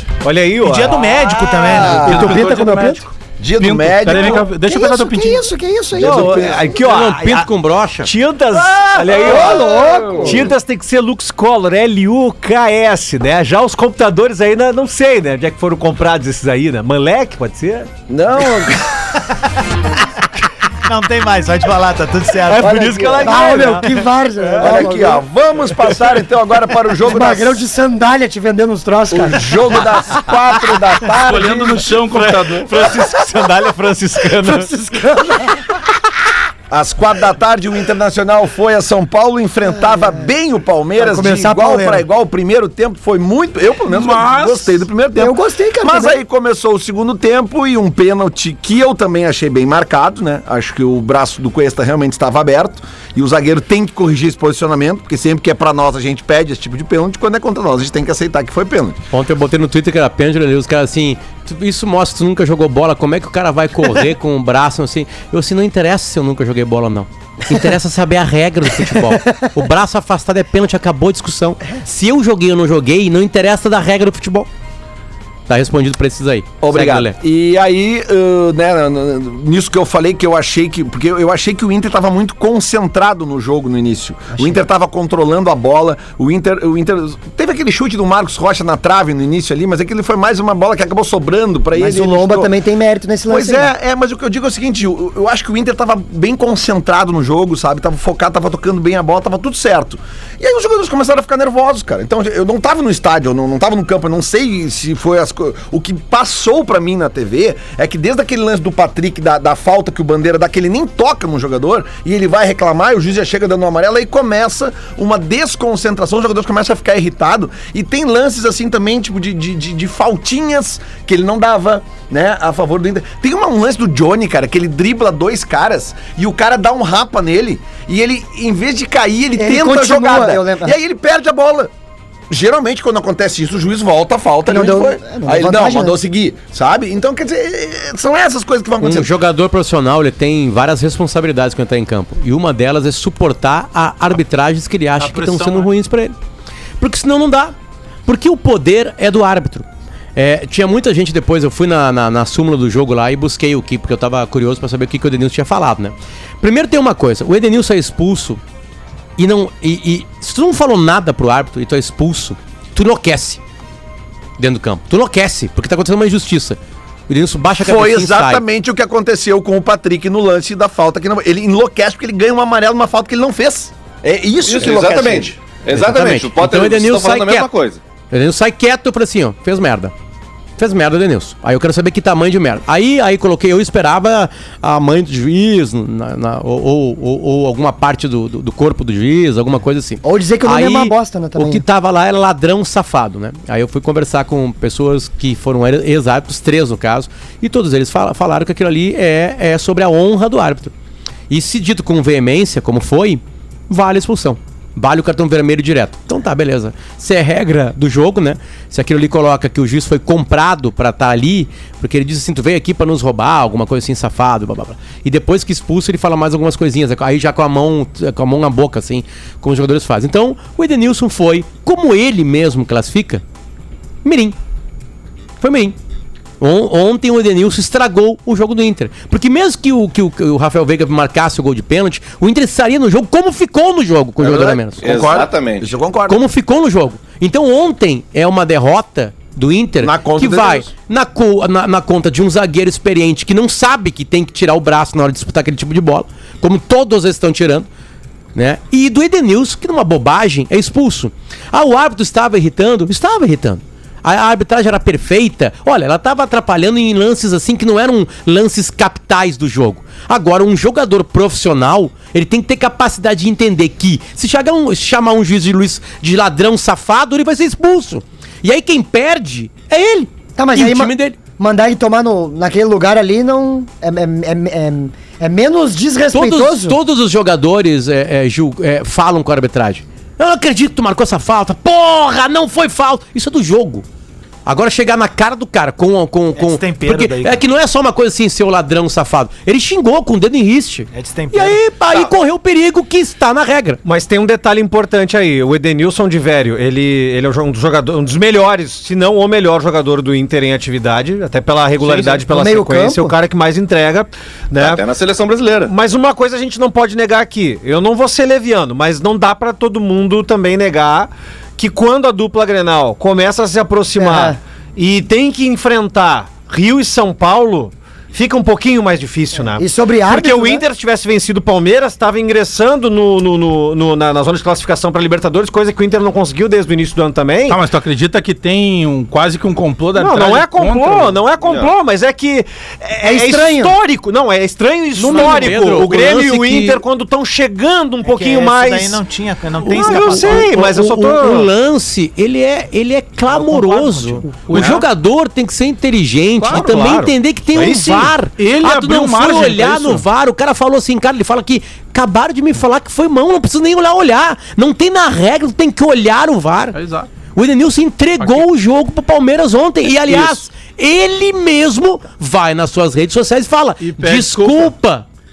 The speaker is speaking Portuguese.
Olha aí, ó. E Dia do médico também, Ah. né? Dia do pintor, dia do médico. Dia do Pinto. Peraí, vem médico. cá, deixa eu pegar teu que pintinho. isso, que isso, que Não, isso? É, aqui, ó. não pinto com brocha. Tintas. Ah! olha aí, ó. Tintas tem que ser Lux Color, L-U-K-S, né? Já os computadores aí, né, não sei, né? Onde é que foram comprados esses aí, né? Manlec, pode ser? Não, Não tem mais, vai te falar, tá tudo certo. É por isso que ela Ah, meu, que várzea. É, É olha aqui, ó. Vamos passar então agora para o jogo das, Magrão de sandália te vendendo uns troços, o cara. jogo das quatro da tarde. Olhando no chão o computador. Francisco, sandália franciscana. Às quatro da tarde, o Internacional foi a São Paulo, enfrentava bem o Palmeiras, Vai de É. começar a igual pauleira. para igual. O primeiro tempo foi muito. Eu, pelo menos, Mas- gostei do primeiro tempo. Eu gostei, cara, Mas também. aí começou o segundo tempo e um pênalti que eu também achei bem marcado, né? Acho que o braço do Cuesta realmente estava aberto e o zagueiro tem que corrigir esse posicionamento, porque sempre que é para nós a gente pede esse tipo de pênalti, quando é contra nós a gente tem que aceitar que foi pênalti. Ontem eu botei no Twitter que era pêndulo ali, os caras assim, "Tu- isso mostra que tu nunca jogou bola, como é que o cara vai correr com o braço assim? Eu assim, não interessa se eu nunca joguei bola ou não. Interessa é saber a regra do futebol. O braço afastado é pênalti, acabou a discussão. Se eu joguei ou não joguei, não interessa da regra do futebol. Tá respondido pra esses aí. Obrigado. Segue, Lelê. e aí, uh, né, n- n- nisso que eu falei que eu achei que. Porque eu achei que o Inter estava muito concentrado no jogo no início. O Inter estava controlando a bola. O Inter, o Inter. Teve aquele chute do Marcos Rocha na trave no início ali, mas aquele foi mais uma bola que acabou sobrando para ele. Mas o ele Lomba chutou. também tem mérito nesse lance. Pois aí, né? é, é, mas o que eu digo é o seguinte, eu, eu acho que o Inter tava bem concentrado no jogo, sabe? Tava focado, tava tocando bem a bola, tava tudo certo. E aí os jogadores começaram a ficar nervosos, cara. Então eu não tava no estádio, eu não, não tava no campo, eu não sei se foi as co- O que passou pra mim na TV é que desde aquele lance do Patrick, da, da falta que o Bandeira dá, que ele nem toca no jogador, e ele vai reclamar, e o juiz já chega dando uma amarela, e começa uma desconcentração, os jogadores começam a ficar irritados, e tem lances assim também, tipo, de, de, de, de faltinhas que ele não dava, né, a favor do Inter. Tem uma- um lance do Johnny, cara, que ele dribla dois caras e o cara dá um rapa nele e ele, em vez de cair, ele, Ele tenta a continua, jogada. eu lembro. E aí ele perde a bola. Geralmente, quando acontece isso, o juiz volta a falta. Não ele deu- foi. é, não aí ele deu não, vantagem, mandou né? seguir, sabe? Então, quer dizer, são essas coisas que vão acontecer. Um jogador profissional, ele tem várias responsabilidades quando tá em campo. E uma delas é suportar a arbitragens que ele acha A que estão pressão, sendo né? ruins pra ele. Porque senão não dá. Porque o poder é do árbitro. É, tinha muita gente depois, eu fui na, na, na súmula do jogo lá e busquei o que, porque eu tava curioso pra saber o que, que o Edenilson tinha falado, né? Primeiro tem uma coisa, o Edenilson é expulso e não. E, e se tu não falou nada pro árbitro e tu é expulso, tu enlouquece dentro do campo. Tu enlouquece, porque tá acontecendo uma injustiça. O Edenilson baixa a Foi cabecinha e sai. exatamente o que aconteceu com o Patrick no lance da falta. que não- Ele enlouquece porque ele ganha um amarelo numa falta que ele não fez. É isso, que enlouquece. exatamente. Exatamente. Exatamente. O Potter Então, então, Edenilson falando sai a mesma quieto. coisa. Ele não sai quieto e fala assim, ó, fez merda. Fez merda o Denilson. Aí eu quero saber que tamanho de merda. Aí, aí coloquei, eu esperava a mãe do juiz, na- na- ou, ou- ou- ou alguma parte do, do- do corpo do juiz, alguma coisa assim. Ou dizer que o nome é uma bosta, né, também. O que tava lá era ladrão safado, né? Aí eu fui conversar com pessoas que foram ex-árbitros, três no caso, e todos eles fala- falaram que aquilo ali é, é sobre a honra do árbitro. E se dito com veemência, como foi, vale a expulsão. Vale o cartão vermelho direto. Então tá, beleza. Se é regra do jogo, né? Se aquilo ali coloca que o juiz foi comprado pra estar ali, porque ele diz assim: tu veio aqui pra nos roubar, alguma coisa assim, safado, blá blá blá. E depois que expulso, ele fala mais algumas coisinhas, aí já com a mão, com a mão na boca, assim, como os jogadores fazem. Então, o Edenilson foi, como ele mesmo classifica, Mirim. Foi Mirim. On- ontem o Edenilson estragou o jogo do Inter. Porque mesmo que o, que o, que o Rafael Veiga marcasse o gol de pênalti, o Inter estaria no jogo como ficou no jogo com o É jogador a menos. Exatamente. Isso eu concordo. Como ficou no jogo. Então ontem é uma derrota do Inter conta que do vai Edenilson. na, co- na- na conta de um zagueiro experiente que não sabe que tem que tirar o braço na hora de disputar aquele tipo de bola, como todos eles estão tirando, né? E do Edenilson, que numa bobagem é expulso. Ah, o árbitro estava irritando? Estava irritando. A a arbitragem era perfeita. Olha, ela estava atrapalhando em lances assim que não eram lances capitais do jogo. Agora, um jogador profissional, ele tem que ter capacidade de entender que se chegar um- se chamar um juiz de Luiz de ladrão safado, ele vai ser expulso. E aí quem perde é ele. Tá, mas e aí o time ma- dele. mandar ele tomar no, naquele lugar ali não. É, é- é- é- é menos Todos, desrespeitoso. todos os jogadores é, é, Gil, é, falam com a arbitragem. Eu não acredito que tu marcou essa falta. Porra, não foi falta. Isso é do jogo. Agora chegar na cara do cara com. com, com destempero porque daí, é cara. que não é só uma coisa assim, seu ladrão safado. Ele xingou com o dedo em riste. É destempero. E aí, aí correu o perigo que está na regra. Mas tem um detalhe importante aí. O Edenilson de Vério, ele, ele é um jo- um dos, jogador, um dos melhores, se não o melhor jogador do Inter em atividade, até pela regularidade, sim. pela No meio sequência, campo? Tá, o cara que mais entrega, É. né? Até na seleção brasileira. Mas uma coisa a gente não pode negar aqui. Eu não vou ser leviano, mas não dá pra todo mundo também negar que quando a dupla Grenal começa a se É. aproximar e tem que enfrentar Rio e São Paulo, fica um pouquinho mais difícil, né? É. E sobre Porque árbitro, o né? Inter se tivesse vencido o Palmeiras, estava ingressando no, no- no- no- na, na zona de classificação para Libertadores, coisa que o Inter não conseguiu desde o início do ano também. Ah, mas tu acredita que tem um, quase que um complô da Não, não é arbitragem complô, contra? não é complô, mas é que é, É é estranho. histórico. Não, é estranho e Não, não, histórico. Pedro, o Grêmio o e o lance que- Inter, quando estão chegando É um É Que pouquinho esse mais. Daí não tinha, não tem Não, eu escapatória. sei, mas eu só tô. Tá O, o lance, ele é, ele é clamoroso. O jogador tem que ser inteligente Claro, e também claro. entender que tem Aí um sim. VAR. Ele ah, tu abriu não foi margem pra olhar isso. no VAR. O cara falou assim, cara, ele fala que acabaram de me falar que foi mão, não preciso nem olhar olhar. Não tem na regra, tu tem que olhar o VAR. É, exato. O Edenilson entregou o jogo pro Palmeiras ontem. E, aliás, Isso. ele mesmo vai nas suas redes sociais e fala: E pede desculpa.